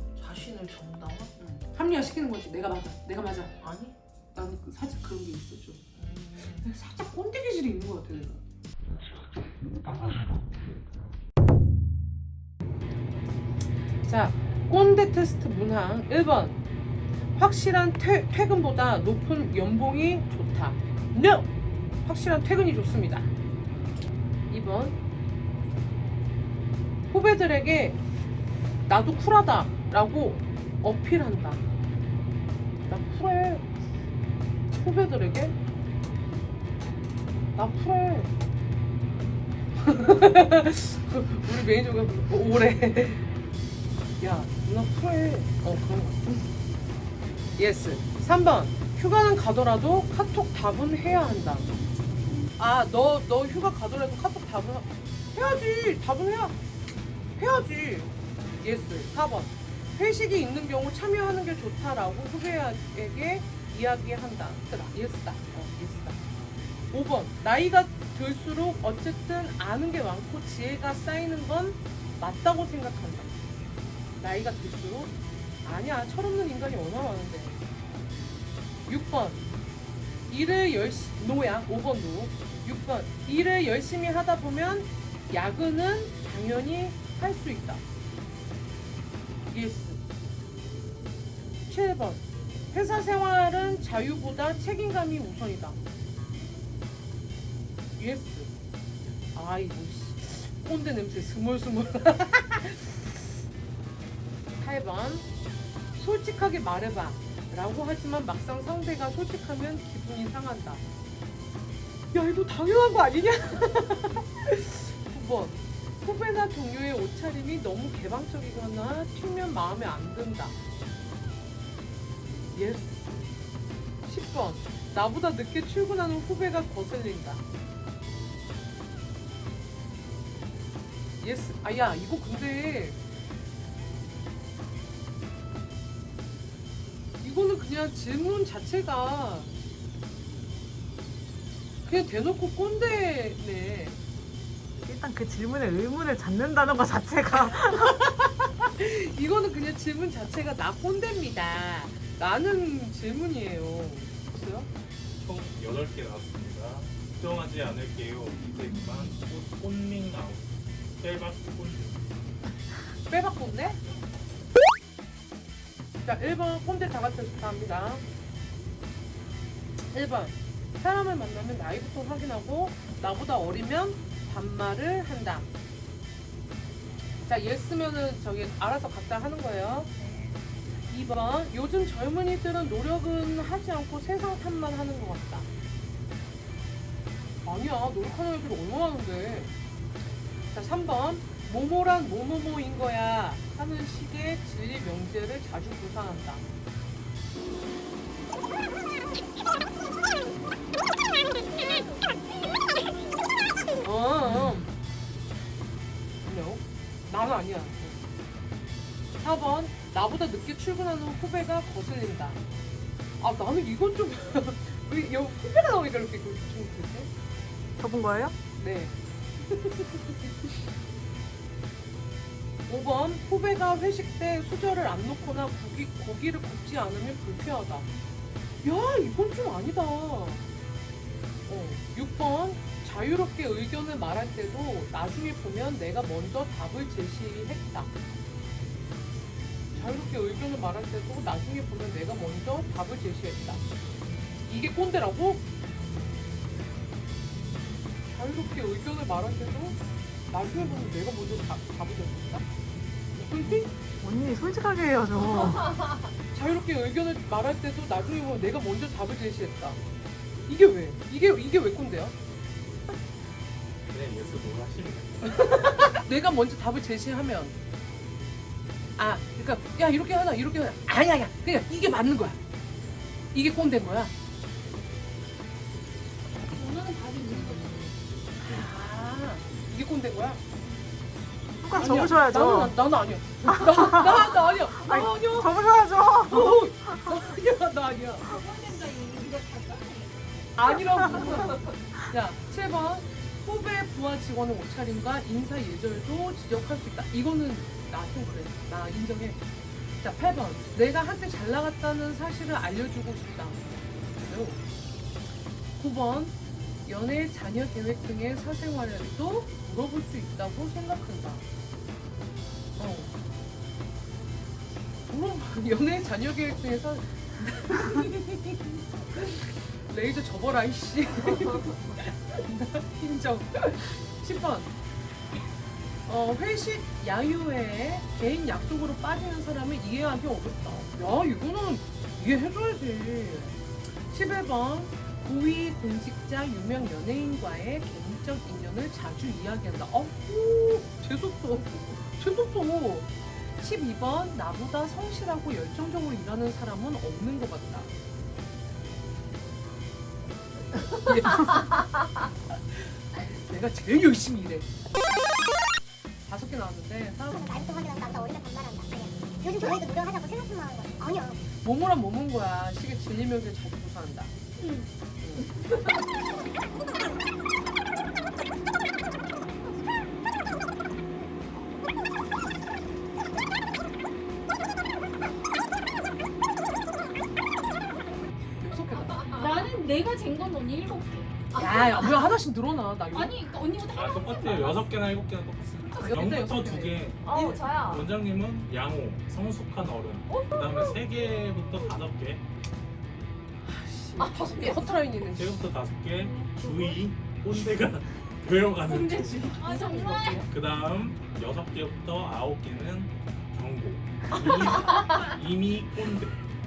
자신을 정당화? 합리화시키는 거지. 내가 맞아. 내가 맞아. 아니. 나는 그 살짝 그런 게 있어 좀. 음. 살짝 꼰대 기질이 있는 것 같아 내가. 자, 꼰대 테스트 문항 1번. 확실한 퇴, 퇴근보다 높은 연봉이 좋다. No! 확실한 퇴근이 좋습니다. 2번. 후배들에게 나도 쿨하다 라고 어필한다. 나 쿨해. 후배들에게 나 쿨해. 우리 매니저가 오래. 야, 누나 쿨해. 어, 그런 거. 예스. 3번. 휴가는 가더라도 카톡 답은 해야 한다. 아, 너, 너 휴가 가더라도 카톡 답은 하- 해야지. 답은 해야, 해야지. 예스. 4번. 회식이 있는 경우 참여하는 게 좋다라고 후배에게 이야기한다. 그다. 예스다. 어, 예스다. 5번. 나이가 들수록 어쨌든 아는 게 많고 지혜가 쌓이는 건 맞다고 생각한다. 나이가 들수록 아니야. 철없는 인간이 얼마나 많은데. 6번. 일을 열심히 노야. 5번 노. 6번. 일을 열심히 하다 보면 야근은 당연히 할 수 있다. 예스. 7번. 회사 생활은 자유보다 책임감이 우선이다. 예스. 아이고, 씨. 꼰대 냄새 스물스물. 8번. 솔직하게 말해봐. 라고 하지만 막상 상대가 솔직하면 기분이 상한다. 야, 이거 당연한 거 아니냐? 9번. 후배나 동료의 옷차림이 너무 개방적이거나 튀면 마음에 안 든다. 예스. 10번. 나보다 늦게 출근하는 후배가 거슬린다. 예스. 아, 야, 이거 근데. 이거는 그냥 질문 자체가. 그냥 대놓고 꼰대네. 일단 그 질문에 의문을 잡는다는 것 자체가 이거는 그냥 질문 자체가 나 꼰대입니다. 라는 질문이에요. 그죠? 총 8개 나왔습니다. 걱정하지 않을게요. 이제 그만 꽃, 꽃밍 아웃. 빼박 꼰대. 빼박 꼰대? 자, 1번 꼰대 자가 테스트 합니다. 1번. 사람을 만나면 나이부터 확인하고 나보다 어리면 반말을 한다. 자, 예스면은 저기 알아서 갖다 하는 거예요. 2번. 요즘 젊은이들은 노력은 하지 않고 세상 탓만 하는 것 같다. 아니야. 노력하는 애들 얼마나 많은데. 자, 3번. 모모란 뭐뭐뭐인 거야 하는 식의 진리 명제를 자주 구사한다. 나는 아니야. 4번. 나보다 늦게 출근하는 후배가 거슬린다. 아, 나는 이건 좀. 왜 여기 후배가 나오니까 이렇게 좀 그렇지? 접은 거예요? 네. 5번 후배가 회식 때 수저를 안 놓거나 고기, 고기를 굽지 않으면 불쾌하다. 야 이건 좀 아니다. 어, 6번 자유롭게 의견을 말할 때도 나중에 보면 내가 먼저 답을 제시했다. 자유롭게 의견을 말할 때도 나중에 보면 내가 먼저 답을 제시했다. 이게 꼰대라고? 자유롭게 의견을 말할 때도 나중에 보면 내가 먼저 답, 답을 줬다? 꿀팁? 언니 솔직하게 해야죠 자유롭게 의견을 말할 때도 나중에 보면 내가 먼저 답을 제시했다. 이게 왜? 이게 이게 왜 꼰대야? 네, 예스 뭘 하십니까? 내가 먼저 답을 제시하면 아 그러니까 야 이렇게 하나 이렇게 하나 아니야 아니야 그냥 이게 맞는 거야. 이게 꼰대인 거야. 원하는 답이 있는 거죠. 아 이게 꼰대인 거야? 똑같 아니야. 적으셔야죠 나는 나는 아니야. 나, 나, 나 아니야. 나 아니, 아니야. 적으셔야죠 어, 나 아니야. 나 아니야. 원된다 이거 이거 아니라고. 야, 7번. 후배 부하 직원의 옷차림과 인사 예절도 지적할 수 있다. 이거는 나한테 그래. 나 인정해. 자, 8번. 내가 한때 잘 나갔다는 사실을 알려주고 싶다. 그래요. 9번. 연애, 자녀 계획 등의 사생활에도 물어볼 수 있다고 생각한다. 어. 물어봐. 연애, 자녀 계획 등의 사 레이저 접어라, 이씨. 인정. 10번. 어, 회식 야유회에 개인 약속으로 빠지는 사람을 이해하기 어렵다. 야, 이거는 이해해줘야지. 11번. 고위 공직자 유명 연예인과의 개인적 인연을 자주 이야기한다. 어후, 재수없어. 재수없어. 12번. 나보다 성실하고 열정적으로 일하는 사람은 없는 것 같다. 내가 제일 열심히 일해. 다섯 개 나왔는데 사람 나이도 확인한다. 나 원래 반말한다. 요즘 저희도 노력하자고 생각만 하는 거야. 아니야. 몸으란 몸은 거야. 시계 진리명제 자주 조사한다. 응. 여섯 개 나. 나는 내가 잰건 언니 일곱 개. 야, 야, 왜 하나씩 늘어나? 나 이거. 아니 그러니까 언니보다 아 하나 똑같아요. 여섯 개나 일곱 개나 똑같습니다. 영부터 여섯 두 개. 개. 어, 저야. 원장님은 양호, 성숙한 어른. 그다음에 세 개부터 다섯 개. 아, 다섯 개. 커트라인이네. 세 개부터 다섯 개. 주의, 꼰대가 되어가는. 문제지. 아 정말. 그다음 여섯 개부터 아홉 개는 경고. 이미, 이미 꼰대.